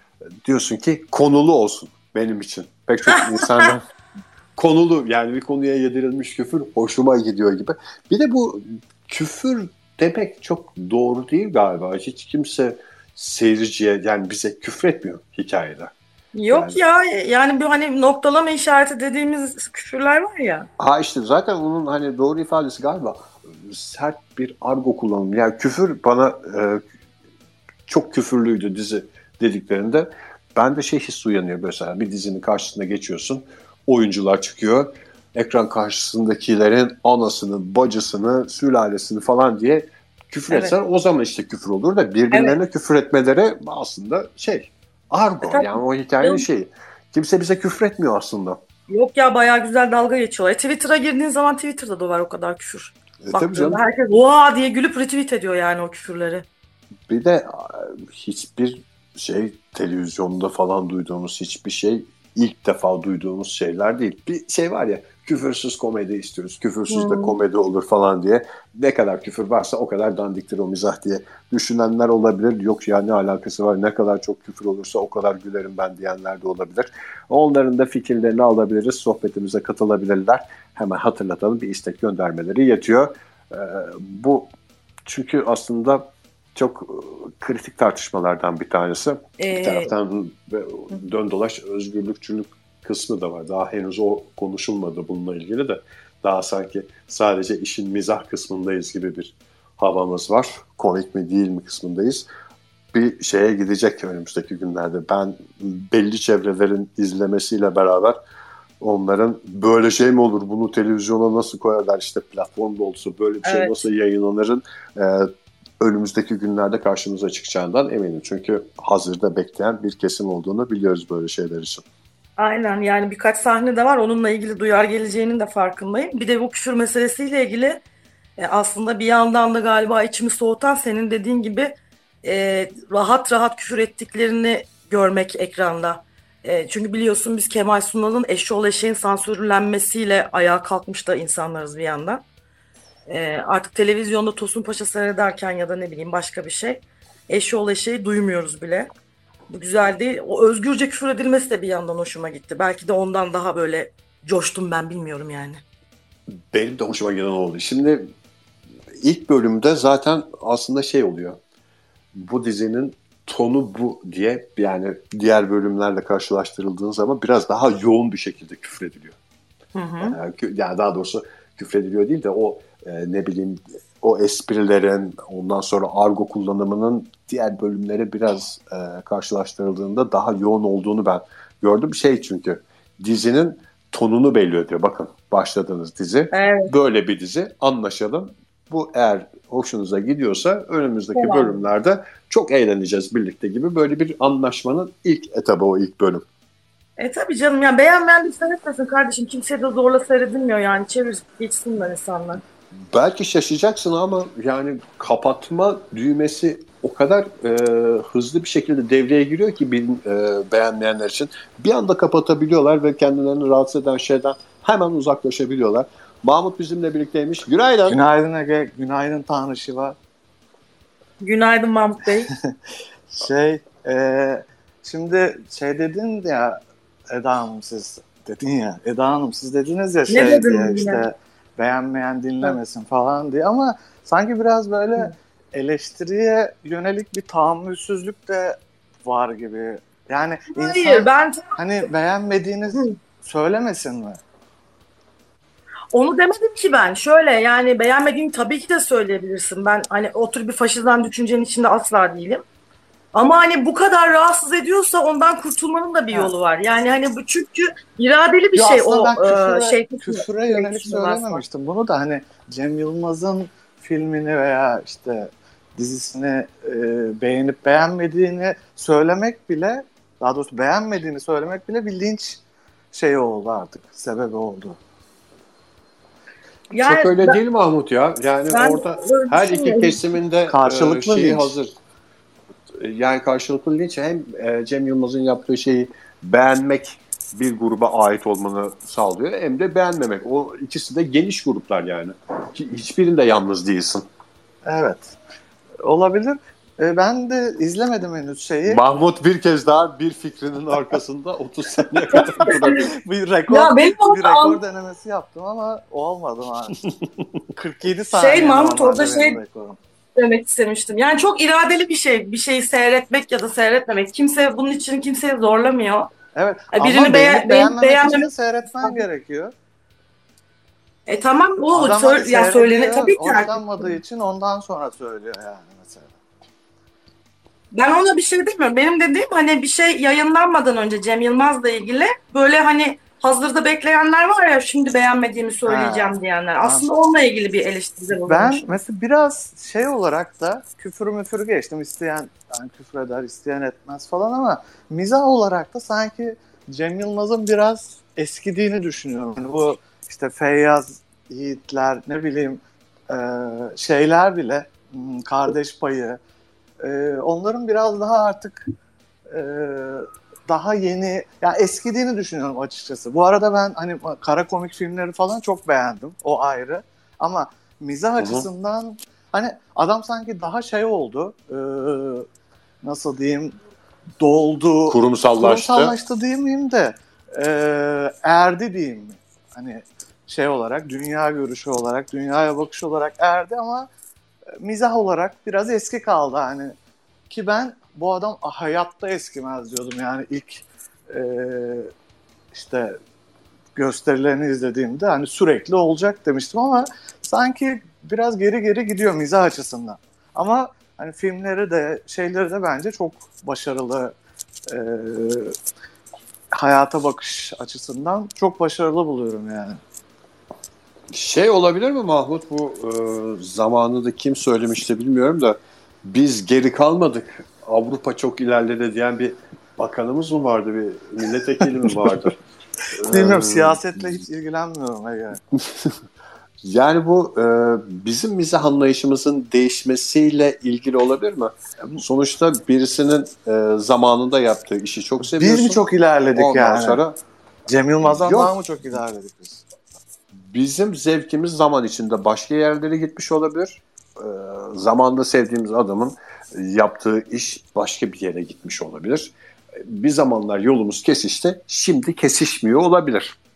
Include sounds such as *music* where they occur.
Diyorsun ki konulu olsun benim için. Pek çok *laughs* insandan konulu yani bir konuya yedirilmiş küfür hoşuma gidiyor gibi. Bir de bu küfür demek çok doğru değil galiba. Hiç kimse seyirciye yani bize küfür etmiyor hikayede. Yok ya yani bir hani noktalama işareti dediğimiz küfürler var ya. Ha işte zaten onun hani doğru ifadesi galiba sert bir argo kullanımı. Yani küfür bana e, çok küfürlüydü dizi dediklerinde ben de şey his uyanıyor mesela bir dizinin karşısına geçiyorsun oyuncular çıkıyor ekran karşısındakilerin anasını, bacısını, sülalesini falan diye küfür Evet. etsen o zaman işte küfür olur da birbirlerine küfür etmeleri aslında şey argo E, tabii. yani o hikayenin Yok. şeyi. Kimse bize küfür etmiyor aslında. Yok ya bayağı güzel dalga geçiyorlar. E, Twitter'a girdiğin zaman Twitter'da da var o kadar küfür. E, tabii Baktığında canım. herkes oha diye gülüp retweet ediyor yani o küfürleri. Bir de hiçbir şey televizyonda falan duyduğumuz hiçbir şey ilk defa duyduğumuz şeyler değil. Bir şey var ya küfürsüz komedi istiyoruz. Küfürsüz de Hmm. komedi olur falan diye. Ne kadar küfür varsa o kadar dandiktir o mizah diye düşünenler olabilir. Yok ya ne alakası var ne kadar çok küfür olursa o kadar gülerim ben diyenler de olabilir. Onların da fikirlerini alabiliriz. Sohbetimize katılabilirler. Hemen hatırlatalım bir istek göndermeleri yetiyor. Ee, bu çünkü aslında çok e, kritik tartışmalardan bir tanesi. Bir Ee, taraftan ve dön dolaş özgürlükçülük kısmı da var. Daha henüz o konuşulmadı bununla ilgili de. Daha sanki sadece işin mizah kısmındayız gibi bir havamız var. Komik mi değil mi kısmındayız. Bir şeye gidecek önümüzdeki günlerde. Ben belli çevrelerin izlemesiyle beraber onların böyle şey mi olur bunu televizyona nasıl koyarlar işte platformda olsa böyle bir şey Evet. nasıl yayınlanırın e, önümüzdeki günlerde karşımıza çıkacağından eminim. Çünkü hazırda bekleyen bir kesim olduğunu biliyoruz böyle şeyler için. Aynen yani birkaç sahne de var. Onunla ilgili duyar geleceğinin de farkındayım. Bir de bu küfür meselesiyle ilgili e, aslında bir yandan da galiba içimi soğutan senin dediğin gibi e, rahat rahat küfür ettiklerini görmek ekranda. E, çünkü biliyorsun biz Kemal Sunal'ın eşşoğlu eşeğin sansürlenmesiyle ayağa kalkmış da insanlarız bir yandan. E, artık televizyonda Tosun Paşa seyrederken ya da ne bileyim başka bir şey eşşoğlu eşeği duymuyoruz bile. Bu güzel değil. O özgürce küfür edilmesi de bir yandan hoşuma gitti. Belki de ondan daha böyle coştum ben bilmiyorum yani. Benim de hoşuma giden oldu. Şimdi ilk bölümde zaten aslında şey oluyor. Bu dizinin tonu bu diye yani diğer bölümlerle karşılaştırıldığın zaman biraz daha yoğun bir şekilde küfrediliyor. Hı hı. Yani daha doğrusu küfrediliyor değil de o e, ne bileyim o esprilerin ondan sonra argo kullanımının diğer bölümlere biraz e, karşılaştırıldığında daha yoğun olduğunu ben gördüm. Şey çünkü dizinin tonunu belli ediyor. Bakın başladığınız dizi Evet. böyle bir dizi anlaşalım. Bu eğer hoşunuza gidiyorsa önümüzdeki Tamam. bölümlerde çok eğleneceğiz birlikte gibi böyle bir anlaşmanın ilk etabı o ilk bölüm. E tabii canım ya beğenmeyen bir seyretmesin kardeşim. Kimse de zorla seyredilmiyor yani. Çevir geçsinler insanlar. Belki şaşacaksın ama yani kapatma düğmesi o kadar e, hızlı bir şekilde devreye giriyor ki bir, e, beğenmeyenler için. Bir anda kapatabiliyorlar ve kendilerini rahatsız eden şeyden hemen uzaklaşabiliyorlar. Mahmut bizimle birlikteymiş. Günaydın. Günaydın Ege, günaydın Tanrı Şiva. Günaydın Mahmut Bey. *laughs* Şey, e, şimdi şey dedin ya Eda Hanım siz dedin ya Eda Hanım siz dediniz ya şey dedim diye işte beğenmeyen dinlemesin falan diye ama sanki biraz böyle eleştiriye yönelik bir tahammülsüzlük de var gibi. Yani insan Hayır ben hani beğenmediğiniz söylemesin mi? onu demedim ki ben. Şöyle yani beğenmediğini tabii ki de söyleyebilirsin. Ben hani o tür bir faşizan düşüncenin içinde asla değilim. Ama hani bu kadar rahatsız ediyorsa ondan kurtulmanın da bir Ha. yolu var. Yani hani bu çünkü iradeli bir Yo, şey o ben küfüre, e, şey. küfüre yönelik söylememiştim. Bunu da hani Cem Yılmaz'ın filmini veya işte dizisini e, beğenip beğenmediğini söylemek bile daha doğrusu beğenmediğini söylemek bile bir linç şeyi oldu artık. Sebebi oldu. Yani Çok öyle ben- değil Mahmut ya. Yani orada her iki kesiminde Karşılıklı e, linç. hazır. Yani karşılıklı linç hem e, Cem Yılmaz'ın yaptığı şeyi beğenmek bir gruba ait olmanı sağlıyor hem de beğenmemek. O ikisi de geniş gruplar yani. Hi- Hiçbirinde yalnız değilsin. Evet. Olabilir. E, ben de izlemedim henüz şeyi. Mahmut bir kez daha bir fikrinin arkasında *laughs* 30 saniye kadar bir rekor, Ya benim bir rekor an- denemesi yaptım ama olmadı maalesef. *laughs* 47 saniye. Şey, Mahmut, orada şey- rekorum. Demek istemiştim. Yani çok iradeli bir şey. Bir şeyi seyretmek ya da seyretmemek. Kimse bunun için kimseyi zorlamıyor. Evet. E, ama birini beğen- beğenip beğenmemek beğenmemek- için de seyretmen gerekiyor. E tamam bu Adam hani ya seyrediyor, söylene tabii ki. Hoşlanmadığı için ondan sonra söylüyor yani mesela. Ben ona bir şey demiyorum. Benim dediğim hani bir şey yayınlanmadan önce Cem Yılmaz'la ilgili böyle hani hazırda bekleyenler var ya şimdi beğenmediğimi söyleyeceğim Ha. diyenler. Aslında onunla ilgili bir eleştiride Ben bulunmuş. mesela biraz şey olarak da küfür müfür geçtim. isteyen yani küfür eder, isteyen etmez falan ama mizah olarak da sanki Cem Yılmaz'ın biraz eskidiğini düşünüyorum. Yani bu işte Feyyaz, Yiğitler, ne bileyim e, şeyler bile, hmm, kardeş payı, e, onların biraz daha artık e, daha yeni, ya eskidiğini düşünüyorum açıkçası. Bu arada ben hani kara komik filmleri falan çok beğendim. O ayrı. Ama mizah hı. açısından hani adam sanki daha şey oldu. e, nasıl diyeyim? Doldu. Kurumsallaştı. Kurumsallaştı diyemeyeyim de e, erdi diyeyim mi? Hani şey olarak, dünya görüşü olarak, dünyaya bakış olarak erdi ama mizah olarak biraz eski kaldı hani. Ki ben bu adam hayatta eskimez diyordum yani ilk e, işte gösterilerini izlediğimde hani sürekli olacak demiştim ama sanki biraz geri geri gidiyor mizah açısından. Ama hani filmleri de şeyleri de bence çok başarılı e, hayata bakış açısından çok başarılı buluyorum yani. Şey olabilir mi Mahmut bu e, zamanında kim söylemişti bilmiyorum da biz geri kalmadık. Avrupa çok ilerledi diyen bir bakanımız mı vardı bir milletvekili mi vardı? *laughs* Bilmiyorum Ee, siyasetle hiç ilgilenmiyorum Ege. *laughs* Yani bu e, bizim mizah anlayışımızın değişmesiyle ilgili olabilir mi? Sonuçta birisinin e, zamanında yaptığı işi çok seviyorsun. Biz mi çok ilerledik Ondan yani? sonra Cem Yılmaz'dan Yok. daha mı çok ilerledik biz? bizim zevkimiz zaman içinde başka yerlere gitmiş olabilir. E, zamanda sevdiğimiz adamın yaptığı iş başka bir yere gitmiş olabilir. Bir zamanlar yolumuz kesişti, şimdi kesişmiyor olabilir.